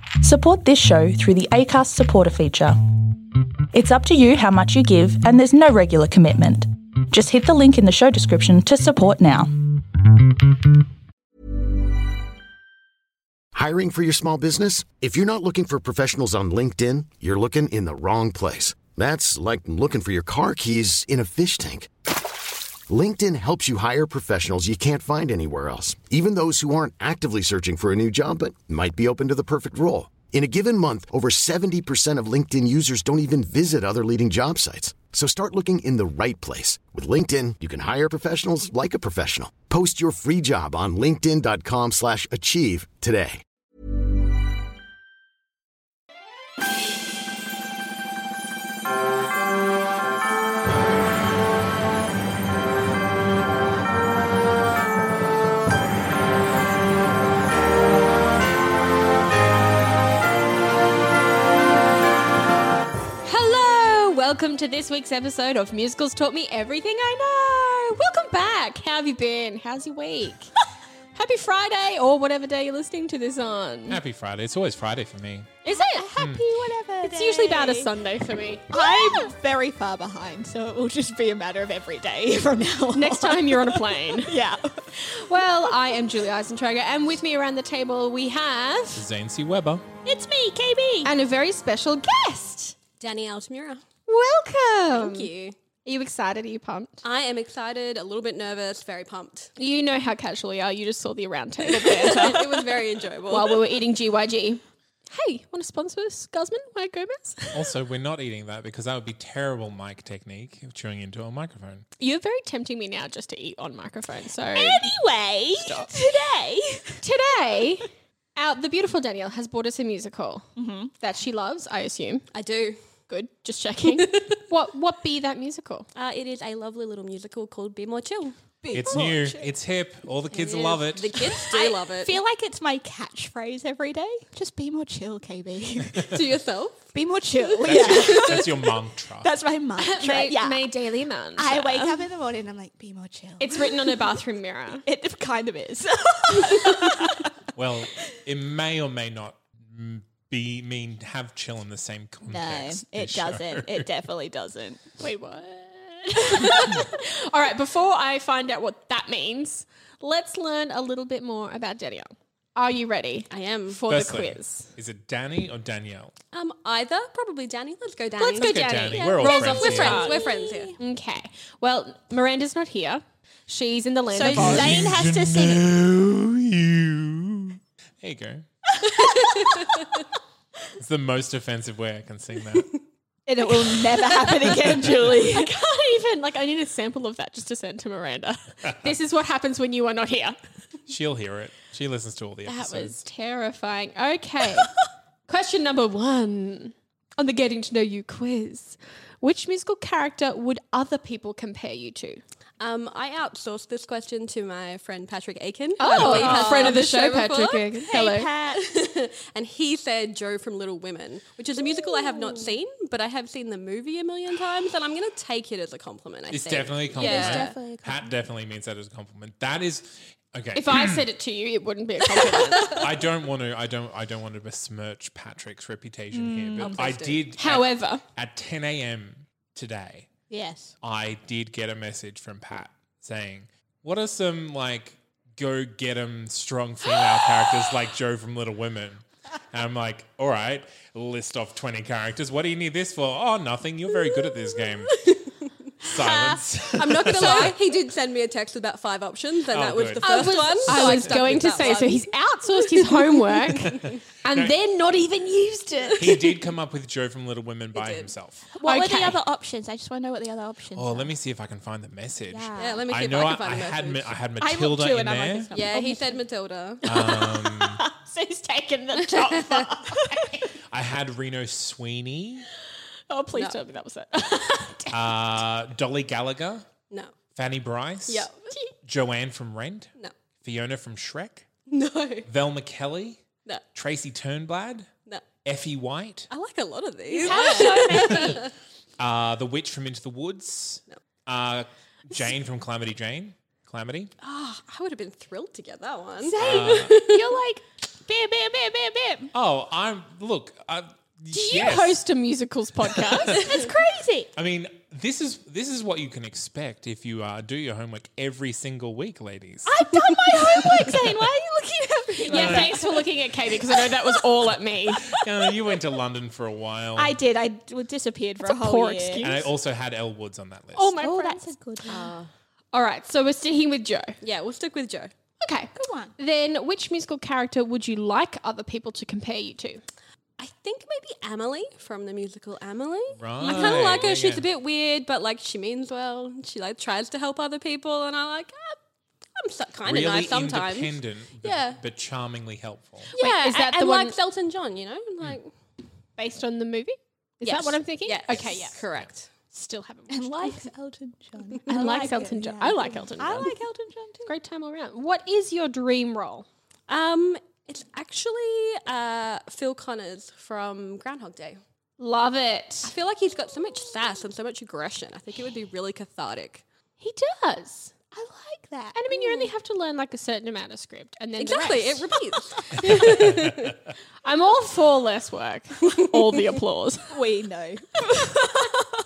Support this show through the ACAST supporter feature. It's up to you how much you give, and there's no regular commitment. Just hit the link in the show description to support now. Hiring for your small business? If you're not looking for professionals on LinkedIn, you're looking in the wrong place. That's like looking for your car keys in a fish tank. LinkedIn helps you hire professionals you can't find anywhere else, even those who aren't actively searching for a new job but might be open to the perfect role. In a given month, over 70% of LinkedIn users don't even visit other leading job sites. So start looking in the right place. With LinkedIn, you can hire professionals like a professional. Post your free job on linkedin.com slash achieve today. Hello! Welcome to this week's episode of Musicals Taught Me Everything I Know. Welcome back. How have you been? How's your week? Happy Friday or whatever day you're listening to this on. Happy Friday. It's always Friday for me. Is it? Happy whatever. It's usually about a Sunday for me. I'm very far behind, so it will just be a matter of every day from now on. Next time you're on a plane. Yeah. well, I am Julie Eisentrager, and with me around the table we have Zane C. Weber. It's me, KB. and a very special guest. Danny Mm. Altamira. Welcome. Thank you. Are you excited? Are you pumped? I am excited, a little bit nervous, very pumped. You know how casual we are. You just saw the around table there. it was very enjoyable. while we were eating GYG. Hey, want to sponsor us, Guzman? Why Gomez? Also, we're not eating that because that would be terrible mic technique of chewing into a microphone. You're very tempting me now just to eat on microphone. So anyway, today. today, our, the beautiful Danielle has bought us a musical that she loves. I assume. I do. Mm-hmm. Good, just checking. what what be that musical? Uh, it is a lovely little musical called Be More Chill. It's new. It's hip. All the kids love it. The kids do love it. feel like it's my catchphrase every day. Just be more chill, KB. to yourself. be more chill. yeah. That's your mantra. That's my mantra. May, yeah. May Daily Man. I wake up in the morning and I'm like, be more chill. It's written on a bathroom mirror. it kind of is. well, it may or may not mm, be mean have chill in the same context. it this show. doesn't. It definitely doesn't. Wait, what? All right, before I find out what that means, let's learn a little bit more about Danielle. Are you ready? I am. for Firstly, the quiz. Is it Danny or Danielle? Um, either. Probably Danny. Let's go Danny. Let's go, Let's go, Danny. Danny. We're all Yeah, friends. We're here. friends. We're friends here. Okay. Well, Miranda's not here. She's in the land So of Oz. Zane has to sing it. know you. There you go. it's the most offensive way I can sing that. And it will never happen again, Julie. I can't even like. I need a sample of that just to send to Miranda. this is what happens when you are not here. She'll hear it. She listens to all the That episodes. was terrifying. Okay. Question number one on the Getting to Know You quiz: Which musical character would other people compare you to? Um, I outsourced this question to my friend Patrick Aiken. Oh, We've had friend him of the on show, before. Patrick Aiken. Hello. Pat. and he said Joe from Little Women, which is a musical I have not seen, but I have seen the movie a million times, and I'm going to take it as a compliment. I It's think. definitely a compliment. Yeah. Pat definitely means that as a compliment. That is okay. If I said it to you, it wouldn't be a compliment. I don't want to, I don't, I don't want to besmirch Patrick's reputation here, but I please did. at- However, at, 10 a.m. today, Yes. I did get a message from Pat saying, "What are some like go get 'em strong female characters like Joe from Little Women?" And I'm like, "All right, list off 20 characters. What do you need this for? Oh, nothing. You're very good at this game." Silence. I'm not going to lie, he did send me a text with about five options, and Oh, that was good. the I first was, one. I so was stuck going with to that say, so one. he's outsourced his homework and then not even used it. he did come up with Joe from Little Women by himself. What were Okay. the other options? I just want to know what the other options Oh, are. let me see if I can find the message. Yeah, let me see I if know I I, can find I a had message. Ma- I Uh, had I looked Matilda too in and I'm like, there. it's not yeah, he said Matilda. So he's taken the top. five. I had Reno Sweeney, oh, please tell me that was it. uh, Dolly Gallagher, no. Fanny Bryce, Yeah. Joanne from Rent, No. Fiona from Shrek, No. Velma Kelly, No. Tracy Turnblad, No. Effie White, I like a lot of these. uh, the witch from Into the Woods, No. uh, Jane from Calamity Jane, Calamity, Uh, I would have been thrilled to get that one. You're like, Bam, bam, bam, bam, bam. Oh, I'm look. uh, I, Do you host a musicals podcast? It's crazy. I mean, this is this is what you can expect if you uh, do your homework every single week, ladies. I've done my homework, Zane. Why are you looking at me? yeah, thanks for looking at Katie because I know that was all at me. Uh, you went to London for a while, I did. I d- disappeared for a, whole poor year. excuse. and I also had Elle Woods on that list. All my Oh, friends. that's a good one. All right, so we're sticking with Joe. Yeah, we'll stick with Joe. Okay. good one. Then, which musical character would you like other people to compare you to? I think maybe Amelie from the musical Amelie. Right. I kind of like her. Oh, Yeah, She's yeah. a bit weird, but like she means well. She like tries to help other people, and I like. ah, I'm so, kind of really nice sometimes. independent, but, Yeah. but charmingly helpful. Yeah, is that and, the and one- like Elton John, you know, like Based on the movie? Is Yes. that what I'm thinking? Yeah. Okay, yeah. correct. Still haven't watched And it. likes Elton John. I like Elton John. I like Elton I John. like Elton John too. Great time all around. What is your dream role? Um, it's actually uh, Phil Connors from Groundhog Day. Love I it. feel like he's got so much sass and so much aggression. I think it would be really cathartic. He does. I like that. And I mean, you only have to learn like a certain amount of script, and then Exactly, The it rest. repeats. I'm all for less work. all the applause. we know.